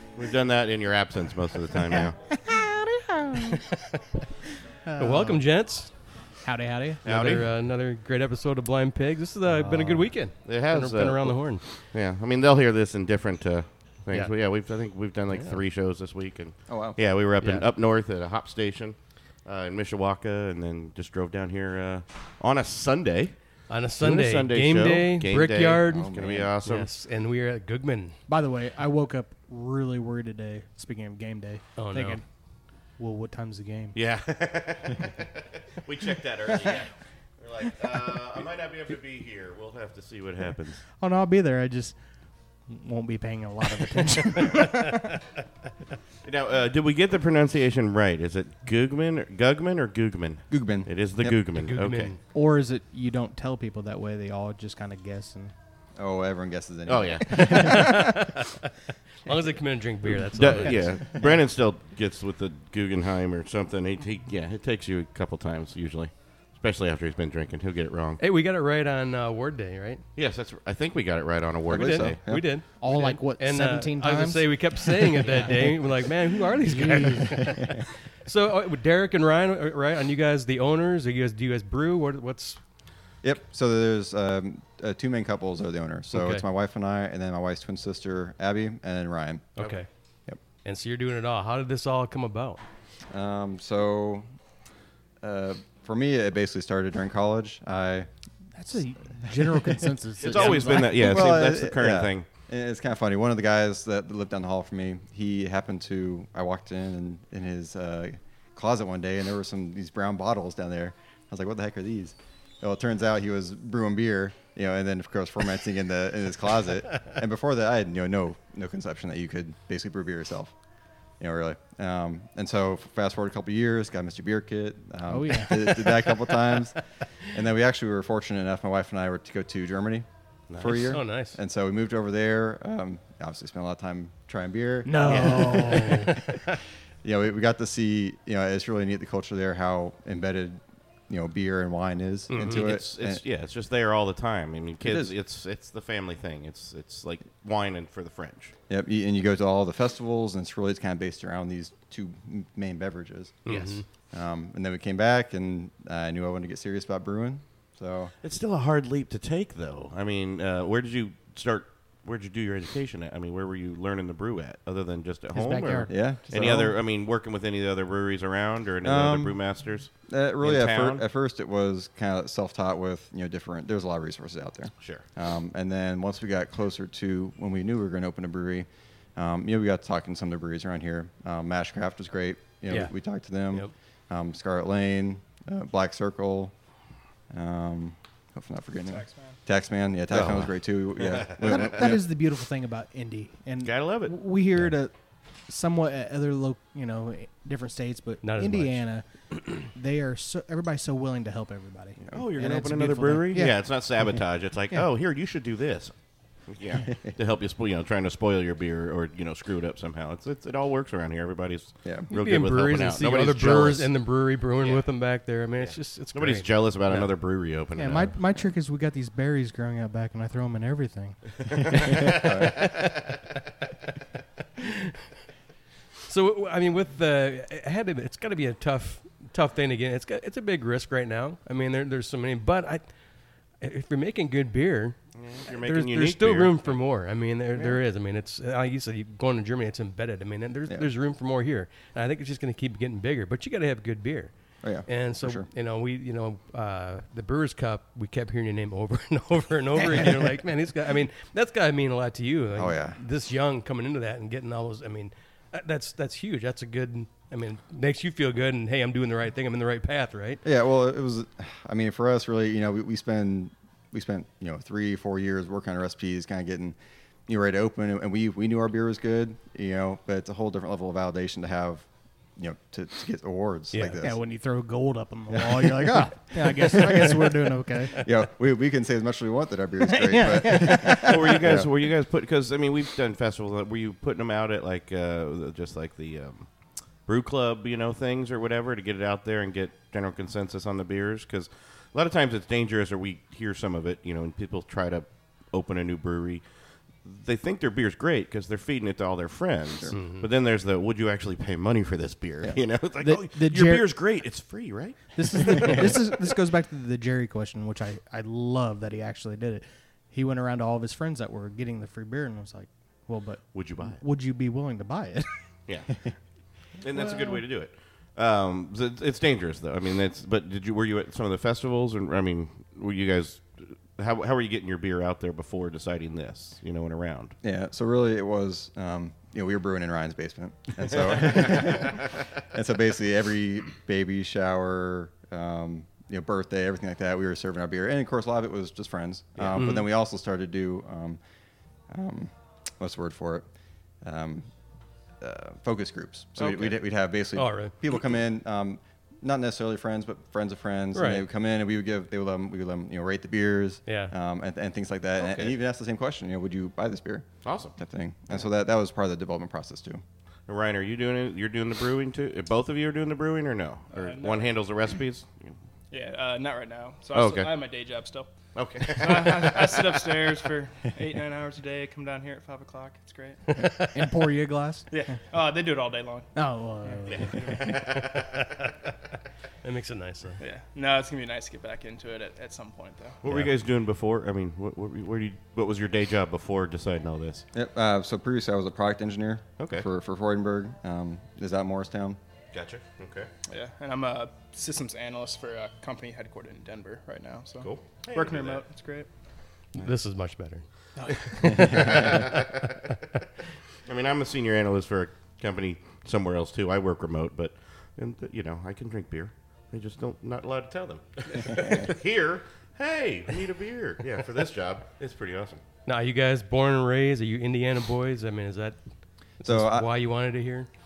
We've done that in your absence most of the time now. Welcome, gents. Howdy, howdy. Howdy. Another, uh, another great episode of Blind Pigs. This has uh, been a good weekend. It has, been, been uh, around the horn. Yeah. I mean, they'll hear this in different uh, things. Yeah. But yeah, we've I think we've done like three shows this week. And Oh, wow. Yeah, we were up in Yeah. up north at a hop station uh, in Mishawaka, and then just drove down here uh, on a Sunday. On a Doing Sunday, a Sunday game show. day, Game brickyard. Oh, Day. Oh, It's gonna be awesome. Yes, and we are at Googman. By the way, I woke up really worried today. Speaking of game day, Oh, no. thinking, well, what time's the game? Yeah. we checked that early. Yeah. We're like, uh, I might not be able to be here. We'll have to see what happens. Oh no, I'll be there. I just won't be paying a lot of attention. Now, uh, did we get the pronunciation right? Is it Gugman, or- Gugman, or Gugman? Gugman. It is the Yep. Gugman. Googman. Okay. or is it you don't tell people that way? They all just kind of guess and Oh, everyone guesses anyway. Oh yeah. As long as they come in and drink beer, that's all. Duh, that matters. yeah. Brandon still gets with the Guggenheim or something. He, he, yeah, it takes you a couple times usually, especially after he's been drinking. He'll get it wrong. Hey, we got it right on uh, Word Day, right? Yes, that's. I think we got it right on a word. We day. did. so, yeah. We did. all We like did. what And, uh, seventeen I was gonna times. say we kept saying it that day. We're like, man, who are these guys? so uh, Derek and Ryan, uh, right? And you guys, the owners? Are you guys? Do you guys brew? What, what's Yep. So there's um, uh, two main couples are the owners. So Okay. it's my wife and I, and then my wife's twin sister Abby, and then Ryan. okay? Yep. And so you're doing it all. How did this all come about? Um, so uh, for me, it basically started during college. I that's a general consensus. It's always been that. Yeah, it Well, seems- that's it- the current yeah. thing. It- It's kind of funny. One of the guys that lived down the hall from me, he happened to. I walked in and in his uh, closet one day, and there were some these brown bottles down there. I was like, "What the heck are these?" Well, it turns out he was brewing beer, you know, and then of course fermenting in the in his closet. And before that, I had you know no no conception that you could basically brew beer yourself, you know, really. Um, and so fast forward a couple years, got Mr. Beer Kit. Um, Oh, yeah. did, did that a couple times, and then we actually were fortunate enough. My wife and I were to go to Germany. For a Nice. year. Oh, nice. And so we moved over there. Um, obviously, spent a lot of time trying beer. no. You know, we, we got to see. You know, it's really neat the culture there, how embedded, you know, beer and wine is into it. Mm-hmm. It's, it's And- yeah, it's just there all the time. I mean, kids, is. it's it's the family thing. It's it's like wine and for the French. Yep. you- And you go to all the festivals, and it's really it's kind of based around these two m- main beverages. Yes, Um, and then we came back, and I knew I wanted to get serious about brewing. So it's still a hard leap to take, though. I mean, uh, where did you start? Where did you do your education at? I mean, where were you learning to brew at, other than just at home? or- backyard. yeah. Any So- other? I mean, working with any of the other breweries around or any Um, other brewmasters? Uh, really, in at, fir- town? at first, it was kind of self-taught with you know different. There's a lot of resources out there. Sure. Um, and then once we got closer to when we knew we were going to open a brewery, um, you know, we got to talking to some of the breweries around here. Um, Mashcraft was great. You know, Yeah. we, we talked to them. Yep. Um, Scarlet Lane, uh, Black Circle. Um, hopefully, not forgetting Taxman. Taxman, yeah, Taxman Oh. was great too. Yeah, We- that, that is the beautiful thing about indie, and Gotta love it. w- We hear it a, somewhat at other lo- you know different states, but Not as much. Indiana, they are so everybody's so willing to help everybody. Oh, you're And gonna it's open a another beautiful thing. brewery? Yeah. it's not sabotage. It's like, oh, here you should do this. Yeah, to help you, spo- you know, trying to spoil your beer or you know, screw it up somehow. It's, it's it all works around here. Everybody's Yeah. real Be good in with helping breweries and out. see Nobody's other brewers jealous. in the brewery brewing with them back there. I mean, it's just it's nobody's great. jealous about another brewery opening. Yeah, up. my, my trick is we got these berries growing out back, and I throw them in everything. So w- I mean, with the it had to, be- it's got to be a tough tough thing again. It's got, it's a big risk right now. I mean, there, there's so many, but I if you're making good beer, If Mm, you're making there's, unique there's still beer, room for more. I mean, there there is. I mean, it's like you said, you going to Germany, it's embedded. I mean, and there's Yeah. there's room for more here, and I think it's just going to keep getting bigger. But you got to have good beer. Oh, yeah, and for so sure. you know we you know uh, the Brewers Cup we kept hearing your name over and over and over and you're like man he's got I mean that's got to mean a lot to you Like, Oh, yeah. this young coming into that and getting all those I mean that- that's that's huge that's a good I mean makes you feel good and hey I'm doing the right thing I'm in the right path right Yeah, well, it was. I mean, for us, really, you know, we, we spend we spent you know three four years working on recipes, kind of getting you know, ready to open, and we we knew our beer was good, you know, but it's a whole different level of validation to have you know, to, to get awards like Yeah. this. Yeah, when you throw gold up on the wall, you're like, ah, yeah, I guess I guess we're doing okay. yeah, we, we can say as much as we want that our beer is great, but Well, were you guys Yeah. were you guys put because I mean we've done festivals uh, were you putting them out at like uh, just like the um, brew club you know things or whatever to get it out there and get general consensus on the beers because a lot of times it's dangerous or we hear some of it you know and people try to open a new brewery they think their beer's great because they're feeding it to all their friends but then there's the would you actually pay money for this beer you know it's like Mm-hmm. The- oh, the your Jer- beer's great it's free right This is the, this is this goes back to the Jerry question, which I I love that he actually did it. He went around to all of his friends that were getting the free beer and was like, well, but would you buy it would you be willing to buy it? Yeah, and that's a good way to do it. Um, so it's, it's dangerous though. I mean, that's. But did you were you at some of the festivals? And I mean, were you guys? How how were you getting your beer out there before deciding this? You know, and around. Yeah, so really it was, um, you know, we were brewing in Ryan's basement, and so and so basically every baby shower, um, you know, birthday, everything like that, we were serving our beer, and of course a lot of it was just friends. Um, But Mm-hmm. then we also started to do, um, um, what's the word for it? Um, uh, focus groups. So we'd, Okay. we'd, we'd have basically Oh, really? people come in. Um, not necessarily friends, but friends of friends, and they Right. would come in, and we would give, they would let 'em- we would let 'em, you know, rate the beers, Yeah. um, and, and things like that, and, and Okay. even ask the same question, you know, would you buy this beer? Awesome. type thing. And so that, that was part of the development process too. And Ryan, are you doing it? You're doing the brewing too? Uh, Both of you are doing the brewing, or Uh, no? Or no. one handles the recipes? Yeah, uh, not right now. So I, Oh, still- okay. I have my day job still. Okay. I, I, I sit upstairs for eight, nine hours a day. Come down here at five o'clock. It's great. and pour you a glass? Yeah. Uh, they do it all day long. Oh, well, That makes it nice. Though. Yeah. No, it's gonna be nice to get back into it at, at some point though. what were you guys doing before? I mean, what what, were you- where you, what was your day job before deciding all this? Yep. Uh, so previously I was a product engineer Okay. for, for Freudenberg. Um, is that Morristown? Gotcha. Okay. Yeah. And I'm a systems analyst for a company headquartered in Denver right now. So Cool. Hey, Working I knew that. remote. It's great. This is much better. I mean, I'm a senior analyst for a company somewhere else too. I work remote, but and you know, I can drink beer. They just don't not allowed to tell them here. Hey, we need a beer. Yeah, for this job, it's pretty awesome. Now, are you guys born and raised? Are you Indiana boys? I mean, is that So I, why you wanted to hear?